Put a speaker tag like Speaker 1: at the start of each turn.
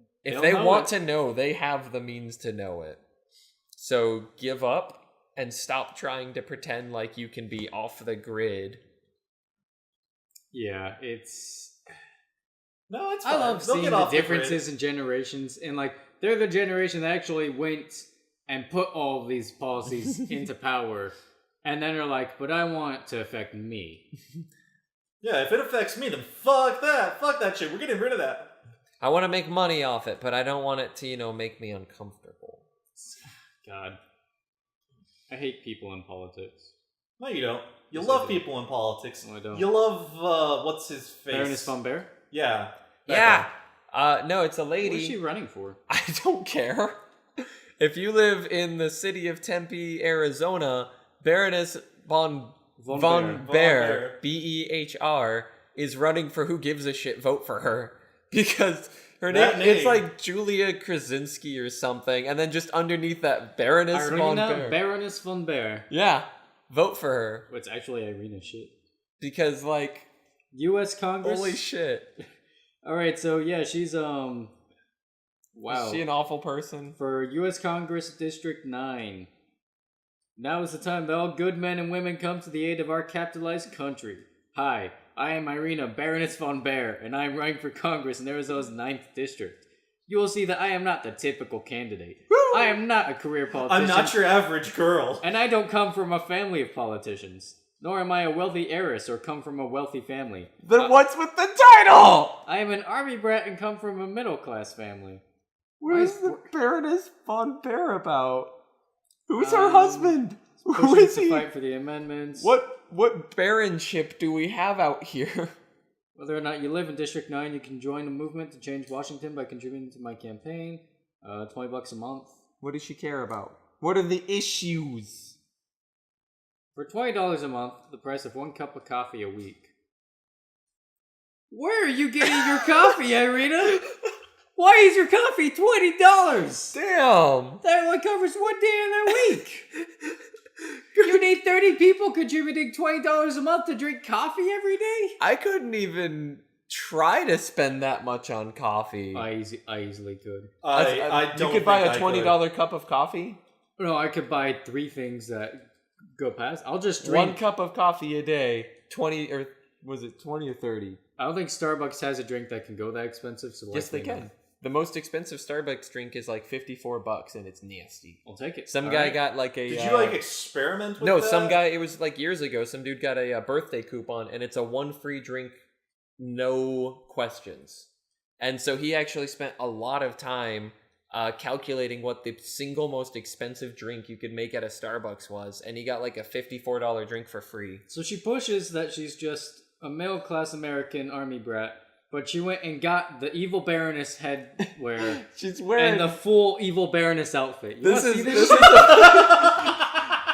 Speaker 1: If
Speaker 2: They'll
Speaker 1: they
Speaker 2: know
Speaker 1: want
Speaker 2: it.
Speaker 1: to know, they have the means to know it. So give up and stop trying to pretend like you can be off the grid.
Speaker 2: Yeah, it's.
Speaker 3: No, it's fine.
Speaker 2: I love
Speaker 3: They'll
Speaker 2: seeing
Speaker 3: get
Speaker 2: the
Speaker 3: off grid.
Speaker 2: differences in generations, and like they're the generation that actually went and put all these policies into power, and then are like, "But I want to affect me."
Speaker 3: Yeah, if it affects me, then fuck that. Fuck that shit. We're getting rid of that.
Speaker 1: I want to make money off it, but I don't want it to, you know, make me uncomfortable.
Speaker 2: God, I hate people in politics.
Speaker 3: No, you don't. You
Speaker 2: Yes, I
Speaker 3: love
Speaker 2: do.
Speaker 3: people in politics.
Speaker 2: No, I don't.
Speaker 3: You love uh, what's his face?
Speaker 2: Baroness von Bear.
Speaker 3: Yeah. that
Speaker 1: yeah.
Speaker 3: guy.
Speaker 1: Uh, no, it's a
Speaker 2: What
Speaker 1: lady.
Speaker 2: is she running for?
Speaker 1: I don't care. If you live in the city of Tempe, Arizona, Baroness von
Speaker 2: Von
Speaker 1: Von,
Speaker 2: Baer.
Speaker 1: Bear,
Speaker 3: Von Baer.
Speaker 1: B E H R, is running for who gives a shit vote for her because her
Speaker 3: That
Speaker 1: name, it's
Speaker 3: name.
Speaker 1: like Julia Krasinski or something, and then just underneath that Baroness von
Speaker 2: Irina
Speaker 1: Bear.
Speaker 2: Baroness von Bear.
Speaker 1: yeah, vote for her
Speaker 2: It's actually Irina shit.
Speaker 1: because like
Speaker 2: U.S. Congress.
Speaker 1: holy shit,
Speaker 2: All right, so yeah, she's um. Wow.
Speaker 1: is she an awful person?
Speaker 2: for U.S. Congress District 9. Now is the time that all good men and women come to the aid of our capitalized country. Hi, I am Irina Baroness von Baer, and I am running for Congress in Arizona's 9th District. You will see that I am not the typical candidate. I am not a career politician.
Speaker 3: I'm not your average girl.
Speaker 2: And I don't come from a family of politicians. Nor am I a wealthy heiress or come from a wealthy family.
Speaker 1: Then what's with the title?
Speaker 2: I am an army brat and come from a middle class family.
Speaker 1: What
Speaker 2: Why
Speaker 1: is
Speaker 2: is
Speaker 1: the Baroness von Bear about? Who's
Speaker 2: Um,
Speaker 1: her husband? Who
Speaker 2: Pushing
Speaker 1: is
Speaker 2: to
Speaker 1: he?
Speaker 2: fight for the amendments.
Speaker 1: What what baronship do we have out here?
Speaker 2: Whether or not you live in District 9, you can join the movement to change Washington by contributing to my campaign. Uh, 20 bucks a month.
Speaker 1: What does she care about? What are the issues?
Speaker 2: For $20 a month, the price of one cup of coffee a week. Where are you getting your coffee, Irina? Why is your coffee $20?
Speaker 1: Damn.
Speaker 2: That only covers one day in a week. you need 30 people contributing $20 a month to drink coffee every day?
Speaker 1: I couldn't even try to spend that much on coffee. uh,
Speaker 2: I, easy, I easily could.
Speaker 3: I, I, don't.
Speaker 1: you could buy
Speaker 3: think
Speaker 1: a
Speaker 3: I
Speaker 1: twenty dollar cup of coffee.
Speaker 2: No, I could buy three things that go past. I'll just drink.
Speaker 1: One cup of coffee a day, twenty or was it twenty or thirty?
Speaker 2: I don't think Starbucks has a drink that can go that expensive. So
Speaker 1: Yes, they
Speaker 2: likely
Speaker 1: can.
Speaker 2: not.
Speaker 1: The most expensive Starbucks drink is like fifty four bucks, and it's nasty.
Speaker 2: I'll take it.
Speaker 1: Some
Speaker 2: All
Speaker 1: guy
Speaker 2: right.
Speaker 1: got like a.
Speaker 3: Did
Speaker 1: uh,
Speaker 3: you like experiment with
Speaker 1: no,
Speaker 3: that?
Speaker 1: some guy. It was like years ago. Some dude got a, uh birthday coupon, and it's a one free drink, no questions. And so he actually spent a lot of time uh, calculating what the single most expensive drink you could make at a Starbucks was, and he got like a fifty-four dollar drink for free.
Speaker 2: So she pushes that she's just a middle class American army brat, but she went and got the evil Baroness headwear
Speaker 1: She's
Speaker 2: and the full evil Baroness outfit. You
Speaker 1: this
Speaker 2: wanna
Speaker 1: is
Speaker 2: see
Speaker 1: this
Speaker 2: this.
Speaker 1: is
Speaker 2: shit?